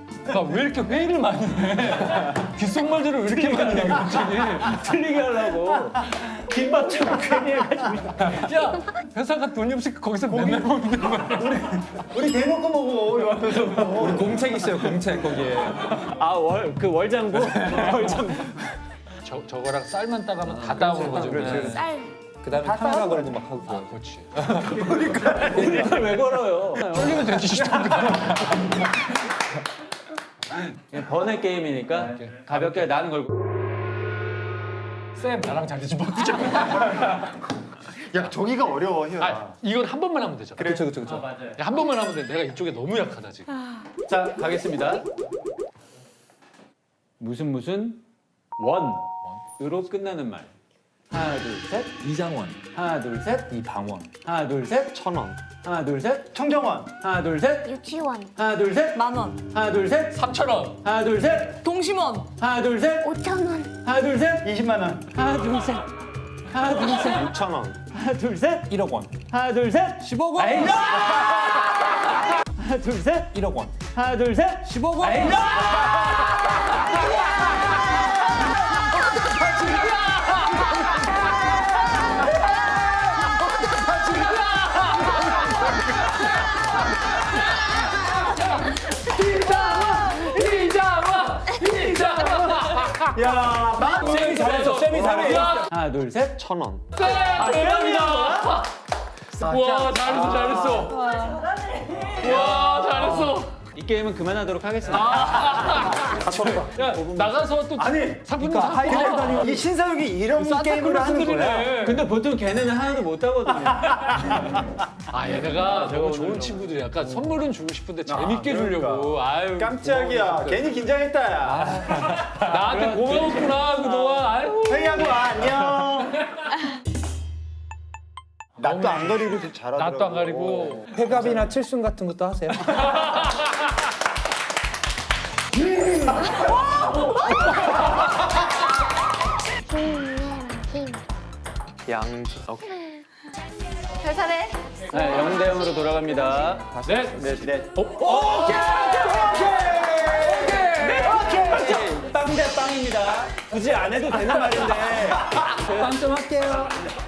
그러니까 왜 이렇게 회의를 많이 해? 귓속말들을 왜 이렇게 많이 해 갑자기? 틀리게 하려고 김밥 좀 괜히 해가지고 야 회사가 돈이 없으니까 거기서 맨날 먹는 거야. 우리 대놓고 먹어, 이 앞에서. 우리 공책 있어요 공책 거기에. 아월 그 월장부 월장부 저 저거랑 쌀만 따가면 다 따오는 거죠. 네. 쌀. 그다음에 카메라 걸고 막 하고. 아 그렇지. 이걸 왜 걸어요 쫄리면 되지. 그냥 번외 게임이니까 가볍게 나는 걸고 쌤 나랑 자리 좀 바꾸자. 야, 저기가 어려워, 희연아. 아 이건 한 번만 하면 되잖아. 그렇죠 그렇죠 그렇죠. 맞아요 한 번만 하면 돼. 내가 이쪽에 너무 약하다 지금. 자 가겠습니다 무슨 무슨 원으로 끝나는 말 하나 둘셋 이장원, 하나 둘셋 이방원, 하나 둘셋 천 원. 하나 둘셋 청정원. 하나 둘셋 유치원 하나 둘셋 만 원. 하나 둘셋 3천 원. 하나 둘셋 동심원. 하나 둘셋 5천 원. 하나 둘셋 20만 원. 하나 둘셋 하나 둘셋 6천 원. 하나 둘셋 1억 원, 하나 둘셋 10억 원, 아이 하나 둘셋 1억 원, 하나 둘셋 10억 원. 아이 야, 쌤이 잘했어. 쌤이 잘했어. 하나 둘 셋. 천 원. 대박이다. 와 잘했어 잘했어. 와 잘했어. 이 게임은 그만하도록 하겠습니다. 야 나가서 또 아니, 상품도 그러니까 사고. 하이라이트 아니고 이 신사역이 이런 게임을 하는 거야. 근데 보통 걔네는 하나도 못 하거든요. 아 얘네가 너무 좋은 친구들이 약간 선물은 주고 싶은데 재밌게 주려고. 아유 깜짝이야. 괜히 긴장했다, 야. 나한테 고마웠구나 그동안. 아유. 회의하고 와, 안녕. 낯도 안 가리고 되게 잘하더라고. 낯도 안 가리고. 회갑이나 칠순 같은 것도 하세요? 힘. 양지. 오케이. 별사네. 네, 0대 0으로 돌아갑니다. 네. 네, 네. 빵대 빵입니다. 굳이 안 해도 되는 말인데. 빵좀 할게요.